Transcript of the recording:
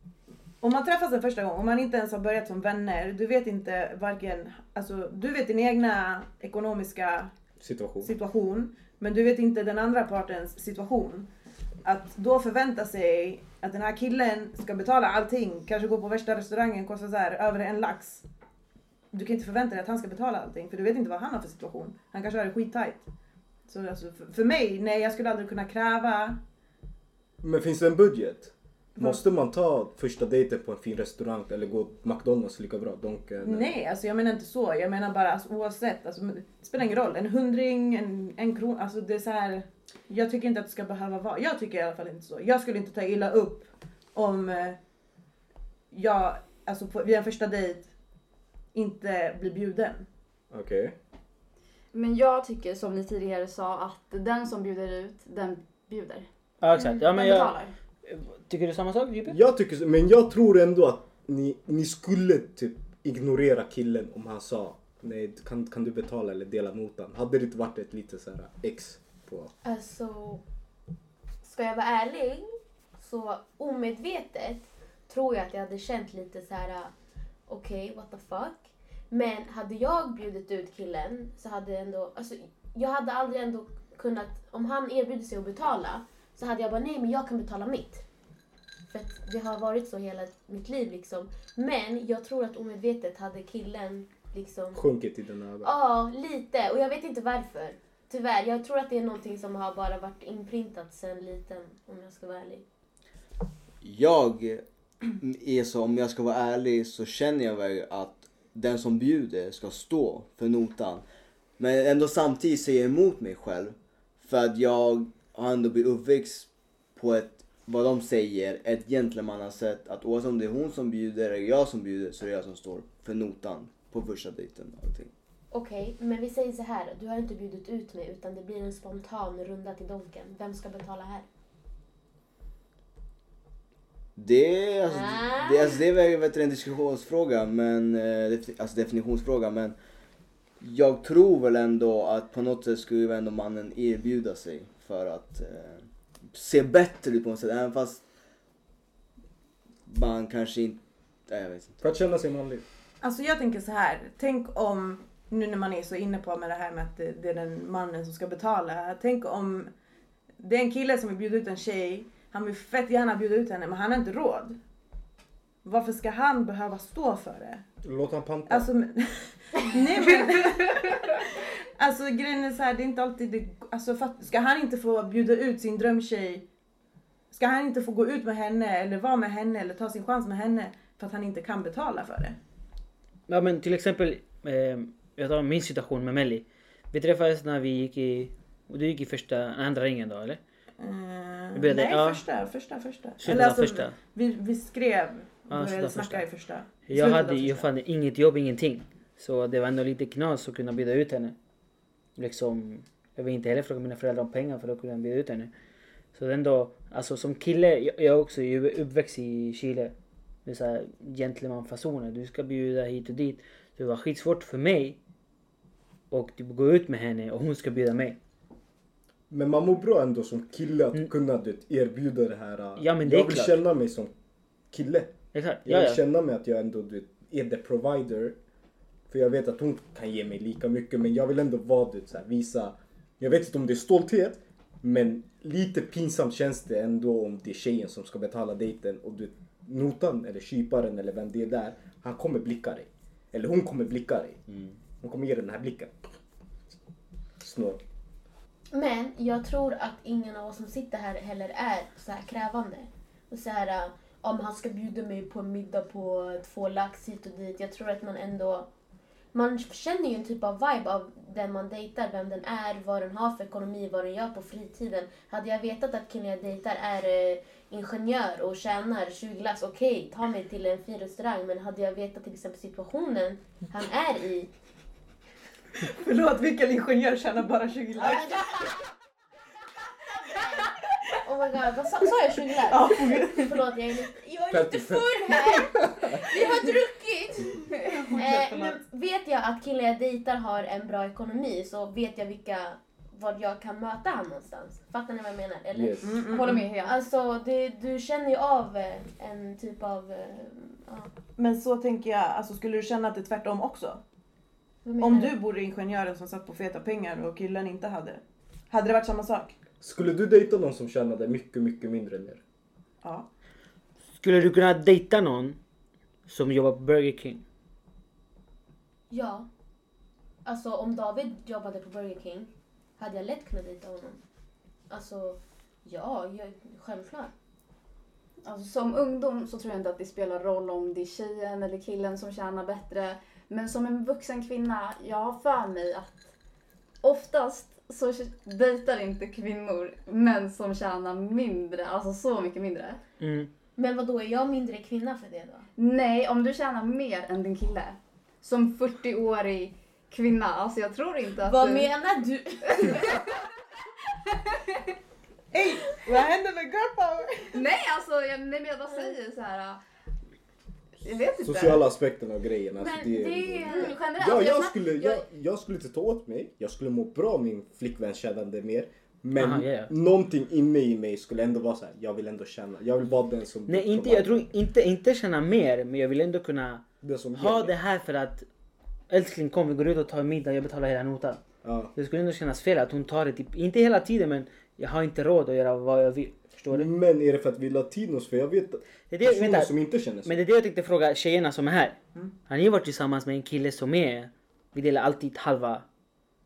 om man träffas en första gång och man inte ens har börjat som vänner, du vet inte varken, alltså du vet din egna ekonomiska Situation. situation men du vet inte den andra partens situation. Att då förvänta sig att den här killen ska betala allting, kanske gå på värsta restaurangen, kostar så här över en lax. Du kan inte förvänta dig att han ska betala allting för du vet inte vad han har för situation. Han kanske har det skittajt. Så alltså, för, för mig, nej jag skulle aldrig kunna kräva. Men finns det en budget? Måste man ta första dejten på en fin restaurang eller gå McDonalds lika bra? Donken? Nej, alltså jag menar inte så. Jag menar bara alltså, oavsett. Alltså, men det spelar ingen roll. En hundring, en, en krona. Alltså det är så här. Jag tycker inte att det ska behöva vara. Jag tycker i alla fall inte så. Jag skulle inte ta illa upp om eh, jag, alltså på, vid en första dejt, inte blir bjuden. Okej. Men jag tycker som ni tidigare sa att den som bjuder ut, den bjuder. Ja exakt. Ja, men den jag, betalar. tycker du samma sak Juppe? Jag tycker så, men jag tror ändå att ni, ni skulle typ ignorera killen om han sa nej kan, kan du betala eller dela notan. Hade det inte varit ett litet så här X på. Alltså, ska jag vara ärlig så omedvetet tror jag att jag hade känt lite så här: okej, what the fuck. Men hade jag bjudit ut killen så hade jag ändå, alltså jag hade aldrig ändå kunnat, om han erbjuder sig att betala så hade jag bara nej men jag kan betala mitt. För att det har varit så hela mitt liv liksom. Men jag tror att omedvetet hade killen liksom Sjunkit i den ögonen. Ja, lite. Och jag vet inte varför. Tyvärr. Jag tror att det är någonting som har bara varit inprintat sen liten, om jag ska vara ärlig. Jag är så, om jag ska vara ärlig, så känner jag väl att den som bjuder ska stå för notan. Men ändå samtidigt säger jag emot mig själv. För att jag har ändå blivit uppväxt på ett, vad de säger, ett gentlemannasätt. Att oavsett om det är hon som bjuder eller jag som bjuder så är det jag som står för notan på första dejten. och allting. Okej, men vi säger så här. Du har inte bjudit ut mig, utan det blir en spontan runda till Donken. Vem ska betala här? Det, är- alltså, Ah. det, alltså, det är väl vet du, en diskussionsfråga, men, eh, def- alltså definitionsfråga. Men jag tror väl ändå att på något sätt skulle väl ändå mannen erbjuda sig för att eh, se bättre ut på något sätt. Även fast man kanske inte... Nej, jag vet inte. För att känna sig manlig. Alltså jag tänker så här. Tänk om nu när man är så inne på med det här med att det, det är den mannen som ska betala. Tänk om det är en kille som vill bjuda ut en tjej. Han vill fett gärna bjuda ut henne men han har inte råd. Varför ska han behöva stå för det? Låt han panta. Alltså, men, nej men. alltså grejen är så här, det är inte alltid det, alltså, fatt- Ska han inte få bjuda ut sin drömtjej? Ska han inte få gå ut med henne eller vara med henne eller ta sin chans med henne för att han inte kan betala för det? Ja men till exempel, eh, jag tar min situation med Melli. Vi träffades när vi gick i, och du gick i första, andra ringen då eller? Eh, Vi började- nej, ja. första, första, första. Slutet Eller av alltså, första. Vi, vi skrev, slutet började av snacka första. i första. Jag Slutet av hade ju första. fan inget jobb, ingenting. Så det var ändå lite knas att kunna bjuda ut henne. Liksom, jag vill inte heller fråga mina föräldrar om pengar för då kunde jag bjuda ut henne. Så det är ändå, alltså som kille, jag, jag är också ju uppväxt i Chile. Det är såhär gentlemanfasoner, du ska bjuda hit och dit. Så det var skitsvårt för mig och typ gå ut med henne och hon ska bjuda mig. Men man mår bra ändå som kille att kunna du, vet, erbjuda det här. äh, Mm. Ja, men det är jag vill klart. känna mig som kille. Exakt, Jag ja, vill ja. känna mig att jag ändå du, vet, är the provider. För jag vet att hon kan ge mig lika mycket men jag vill ändå vara du, vet, så här, visa. Jag vet inte om det är stolthet men lite pinsamt känns det ändå om det är tjejen som ska betala dejten och du, vet, notan eller kyparen eller vem det är där. Han kommer blicka dig. Eller hon kommer blicka dig. Mm. Hon kommer ge dig den här blicken. Snor. Men jag tror att ingen av oss som sitter här heller är så här krävande. Och så här, äh, om han ska bjuda mig på en middag på två lax hit och dit. Jag tror att man ändå... Man känner ju en typ av vibe av den man dejtar, vem den är, vad den har för ekonomi, vad den gör på fritiden. Hade jag vetat att killen jag dejtar är eh, ingenjör och tjänar 20 lax, okej, ta mig till en fin restaurang. Men hade jag vetat till exempel situationen han är i, Förlåt, vilken ingenjör tjänar bara 20 lax? Oh my god, vad sa, sa jag 20 lax? Ja. Förlåt, jag är lite, jag är lite full här. Vi har druckit. Eh, men vet jag att killen jag dejtar har en bra ekonomi så vet jag vilka, var jag kan möta han någonstans. Fattar ni vad jag menar? Eller? Yes. Mm, mm, Håller mm. med helt. Alltså, det, du känner ju av eh, en typ av... eh, Ja, Men så tänker jag, alltså, skulle du känna att det är tvärtom också? vad menar Om du vore ingenjören som satt på feta pengar och killen inte hade. Hade det varit samma sak? Skulle du dejta någon som tjänade mycket, mycket mindre än er? Ja. Skulle du kunna dejta någon som jobbar på Burger King? Ja. Alltså om David jobbade på Burger King hade jag lätt kunnat dejta honom. Alltså, ja, jag, självklart. Alltså, som ungdom så tror jag inte att det spelar roll om det är tjejen eller killen som tjänar bättre. Men som en vuxen kvinna, jag har för mig att oftast så dejtar inte kvinnor män som tjänar mindre, alltså så mycket mindre. Mm. Men vad då är jag mindre kvinna för det då? Nej, om du tjänar mer än din kille. Som 40-årig kvinna, alltså jag tror inte att Vad du... menar du? Ey, vad händer med girl power? Nej, alltså jag, nej, men jag bara säger så här. Jag vet inte. Sociala aspekten av grejen. Alltså, Typ. Men det är mm, generellt. Ja, jag jag snack- skulle, jag, jag skulle inte ta åt mig. Jag skulle må bra om min flickvän tjänade mer. Men Aha, ja, ja. någonting inne i mig skulle ändå vara så här. jag vill ändå tjäna. Jag vill vara den som... Nej, inte, jag tror inte, inte känna mer, men jag vill ändå kunna Den som ha ger. det här för att älskling kom vi går ut och tar middag, jag betalar hela notan. Ja. Det skulle ändå kännas fel att hon tar det, typ, inte hela tiden men jag har inte råd att göra vad jag vill. Förstår du? Men är det för att vi är latinos? För jag vet att Det är det- Mm. personer vänta. som inte känner så. Men det är det jag tänkte fråga tjejerna som är här. Mm. Har ni varit tillsammans med en kille som är, vi delar alltid halva,